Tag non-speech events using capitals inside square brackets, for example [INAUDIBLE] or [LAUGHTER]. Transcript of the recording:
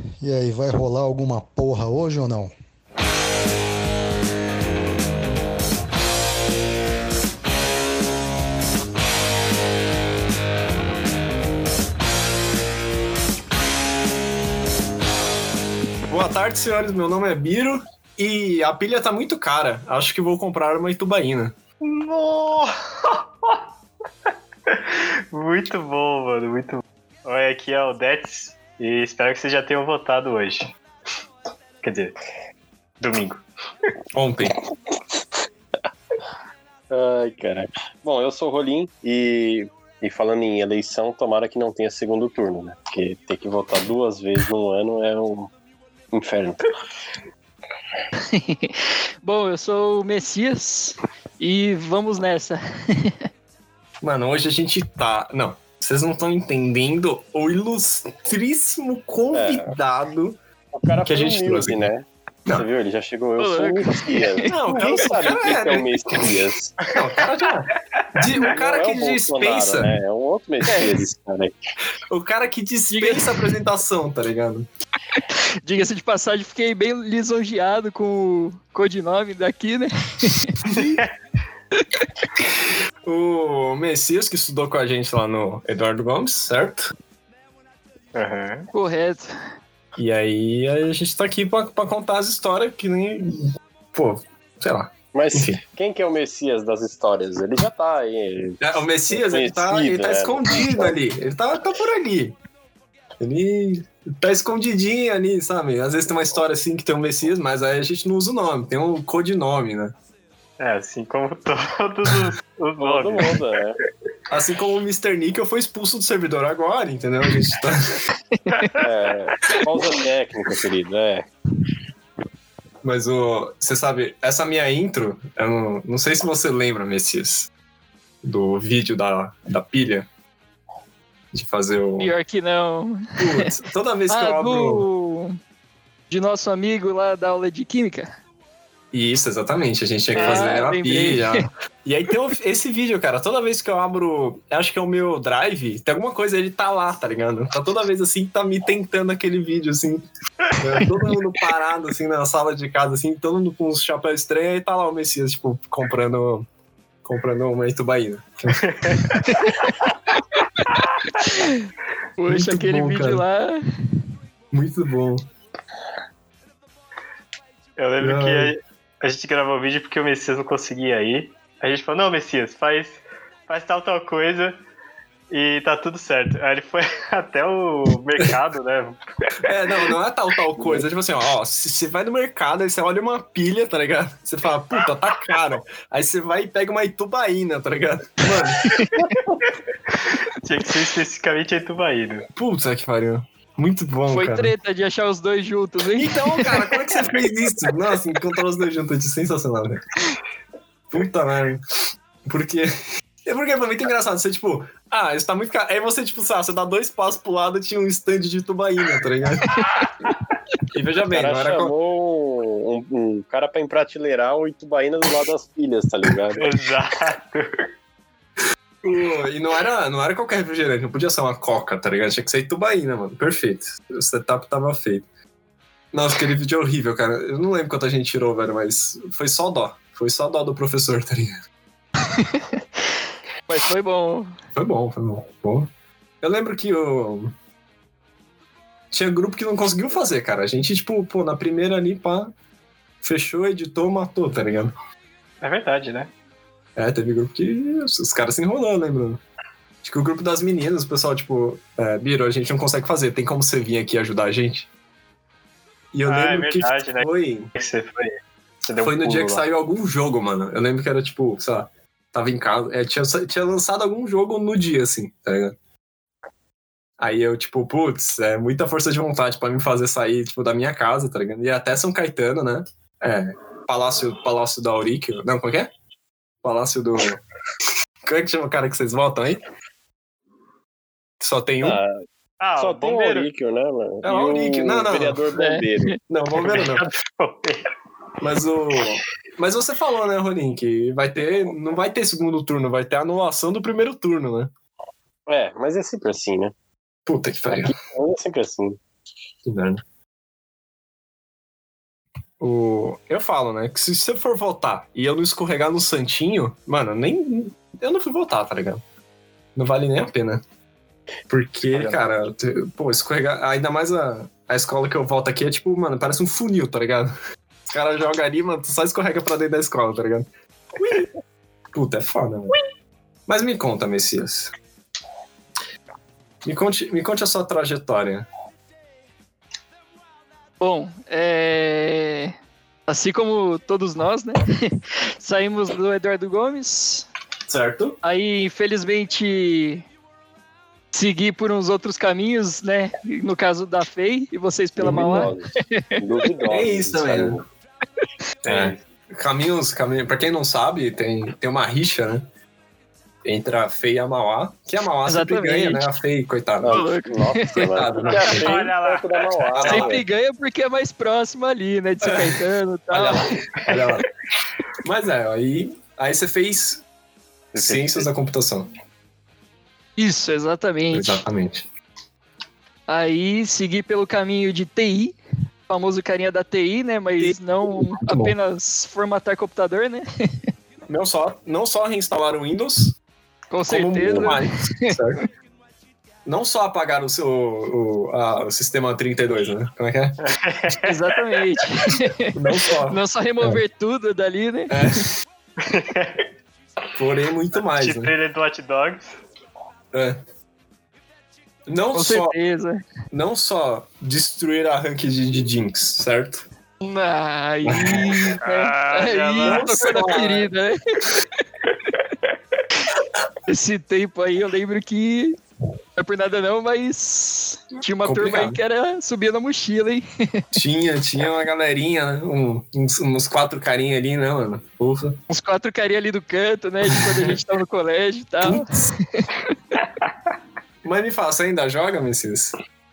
E aí, vai rolar alguma porra hoje ou não? Boa tarde, senhores. Meu nome é Biro e a pilha tá muito cara. Acho que vou comprar uma Itubaína. Nossa! [LAUGHS] muito bom, mano, muito bom. Oi, aqui é o Dets e espero que vocês já tenham votado hoje. Quer dizer, domingo. Ontem. Ai, caralho. Bom, eu sou o Rolim e, e falando em eleição, tomara que não tenha segundo turno, né? Porque ter que votar duas vezes num ano é um inferno. Bom, eu sou o Messias e vamos nessa. [LAUGHS] Mano, hoje a gente tá. Não, vocês não estão entendendo o ilustríssimo convidado. O cara Que a foi gente humilde, trouxe. né? Não. Você viu? Ele já chegou, eu Ô, sou um o louco. [LAUGHS] Messias. Não, É. Quem cara, sabe o que que é o cara, [LAUGHS] Messias? não, o cara já. de- o cara Não é que o Bolsonaro, dispensa. Né? É um outro Messias esse cara aí. O cara que dispensa a apresentação, tá ligado? Diga-se de passagem, fiquei bem lisonjeado com o codinome daqui, né? O Messias, que estudou com a gente lá no Eduardo Gomes, certo? Aham. Correto. E aí a gente tá aqui pra, pra contar as histórias que nem. Pô, sei lá. Mas Enfim. quem que é o Messias das histórias? Ele já tá aí. É, O Messias, ele tá, ele tá Conhecido, é. escondido ali. Ele tá, tá por ali. Ele tá escondidinho ali, sabe? Às vezes tem uma história assim que tem um Messias, mas aí a gente não usa o nome, tem um codinome, né? É, assim como [LAUGHS] todos os, os Todo nomes. mundo, né? Assim como o Mr. Nickel foi expulso do servidor agora, entendeu? A gente tá. [LAUGHS] É, pausa técnica, querido. É. Mas o. Você sabe, essa minha intro, eu não, não sei se você lembra, Messias, do vídeo da, da pilha. De fazer o. Pior que não. Putz, toda vez que é eu Ah, abro. do... De nosso amigo lá da aula de química. Isso, exatamente. A gente tinha que Ah, fazer a lembrei. pilha. É, [LAUGHS] E aí tem o- esse vídeo, cara. Toda vez que eu abro. Acho que é o meu drive, tem alguma coisa, ele tá lá, tá ligado? Tá toda vez assim, tá me tentando aquele vídeo, assim. né? Todo mundo parado, assim, na sala de casa, assim, todo mundo com os chapéus estranhos, e tá lá o Messias, tipo, comprando. Comprando uma Itubaína. Poxa, Muito aquele bom, vídeo cara. lá. Muito bom. Eu lembro Não. que a, a gente gravou o vídeo porque o Messias não conseguia ir. A gente falou, não, Messias, faz, faz tal, tal coisa e tá tudo certo. Aí ele foi [LAUGHS] até o mercado, né? É, não, não é tal, tal coisa. Tipo assim, ó, ó, se você vai no mercado, aí você olha uma pilha, tá ligado? Você fala, puta, tá caro. Aí você vai e pega uma Itubaína, tá ligado? Mano, Tinha que ser especificamente em Itubaíno. Puta que pariu. Muito bom, Foi cara. treta de achar os dois juntos, hein? Então, cara, como é que você fez isso? Nossa, encontrar os dois juntos é sensacional, né? Puta merda. Porque. É porque foi muito engraçado. Você, tipo, ah, isso tá muito caro. Aí você, tipo, sabe, você dá dois passos pro lado tinha um stand de tubaína, tá ligado? [LAUGHS] E veja O bem, cara não era qual- chamou um, um cara pra empratelerar o Itubaína do lado das pilhas, [LAUGHS] tá ligado? Exato. E não era, não era qualquer refrigerante, não podia ser uma coca, tá ligado? Tinha que ser tubaína, mano. Perfeito. O setup tava feito. Nossa, aquele vídeo é horrível, cara. Eu não lembro quanta gente tirou, velho, mas foi só dó. Foi só dó do professor, tá ligado? Mas foi bom. Foi bom, foi bom. Bom. Eu lembro que o. Tinha grupo que não conseguiu fazer, cara. A gente, tipo, pô, na primeira ali, pá, fechou, editou, matou, tá ligado? É verdade, né? É, teve grupo que os os caras se enrolando, né, Bruno? Acho que o grupo das meninas, o pessoal, tipo, é, Biro, a gente não consegue fazer, tem como você vir aqui ajudar a gente? E eu Ah, é lembro verdade, que né? foi, Que Você foi, você deu um foi no pulo dia que lá. saiu algum jogo, mano. Eu lembro que era tipo, sei lá, tava em casa, é, tinha, sa- tinha lançado algum jogo no dia, assim, tá ligado? Aí eu, tipo, putz, é muita força de vontade pra me fazer sair, tipo, da minha casa, tá ligado? E até São Caetano, né? É, Palácio, Palácio da Auríquio. Não, como é que é? Palácio do. Como é que chama o cara que vocês votam aí? Que só tem um? Ah, Ah, só o tem o bombeiro. Auríquio, né, mano? É, o Auríquio. E Não, não. [LAUGHS] vereador bombeiro. Não, vamos ver, não. [LAUGHS] Bombeiro. Mas o. Mas você falou, né, Ronin, que vai ter. Não vai ter segundo turno, vai ter anulação do primeiro turno, né? É, mas é sempre assim, né? Puta que pariu. É sempre assim. Que merda. O... Eu falo, né? Que se você for votar e eu não escorregar no santinho, mano, nem. Eu não fui votar, tá ligado? Não vale nem a pena. Porque, Olha. cara, te- pô, escorregar. Ainda mais a, a escola que eu volto aqui é tipo, mano, parece um funil, tá ligado? Os caras jogam ali, mano, tu só escorrega pra dentro da escola, tá ligado? Ui! Puta, é foda, mano. Mas me conta, Messias. Me conte, me conte a sua trajetória. Bom, é... assim como todos nós, né? [LAUGHS] Saímos do Eduardo Gomes, Certo? Aí, infelizmente, segui por uns outros caminhos, né? No caso da FEI e vocês pela Mauá. Duvidosos. Duvidosos, É isso sabe? também. É. Caminhos, caminhos. Pra quem não sabe, tem, tem uma rixa, né? Entre a FEI e a Mauá. Que a Mauá sempre Exatamente. ganha, né? A FEI, coitada. Não, Nossa, Coitada, mano. né? Fica bem Olha lá. perto da Mauá, né, Sempre velho. Sempre ganha porque é mais próximo ali, né? De São Caetano e É. Olha tal. lá, olha lá. Mas é, aí, aí você fez Ciências da Computação. Isso, exatamente. Exatamente. Aí segui pelo caminho de TI, famoso carinha da TI, né? Mas não bom. apenas formatar computador, né? Não só, não só reinstalar o Windows, Com como certeza. o Linux, certo? Não só apagar o seu o, a- o sistema 32, né? Como é que é? [LAUGHS] Exatamente. Não só, Não só remover tudo dali, né? porém muito mais, tipo né? ele do Hot Dogs. É. Não Com só certeza. não só destruir a rank de, de Jinx, certo? Aí, né? Ah, já aí vai. tocou na ferida, né? [LAUGHS] Esse tempo aí eu lembro que. Não é por nada não, mas tinha uma turma aí Complicado. que era subia na mochila, hein? Tinha, tinha uma galerinha, né? Um- uns, uns quatro carinha ali, né, mano? Ufa. Uns quatro carinha ali do canto, né? De quando a gente tava no colégio e Ah. tal. Putz. [LAUGHS] Mas me fala, você ainda joga, Messias?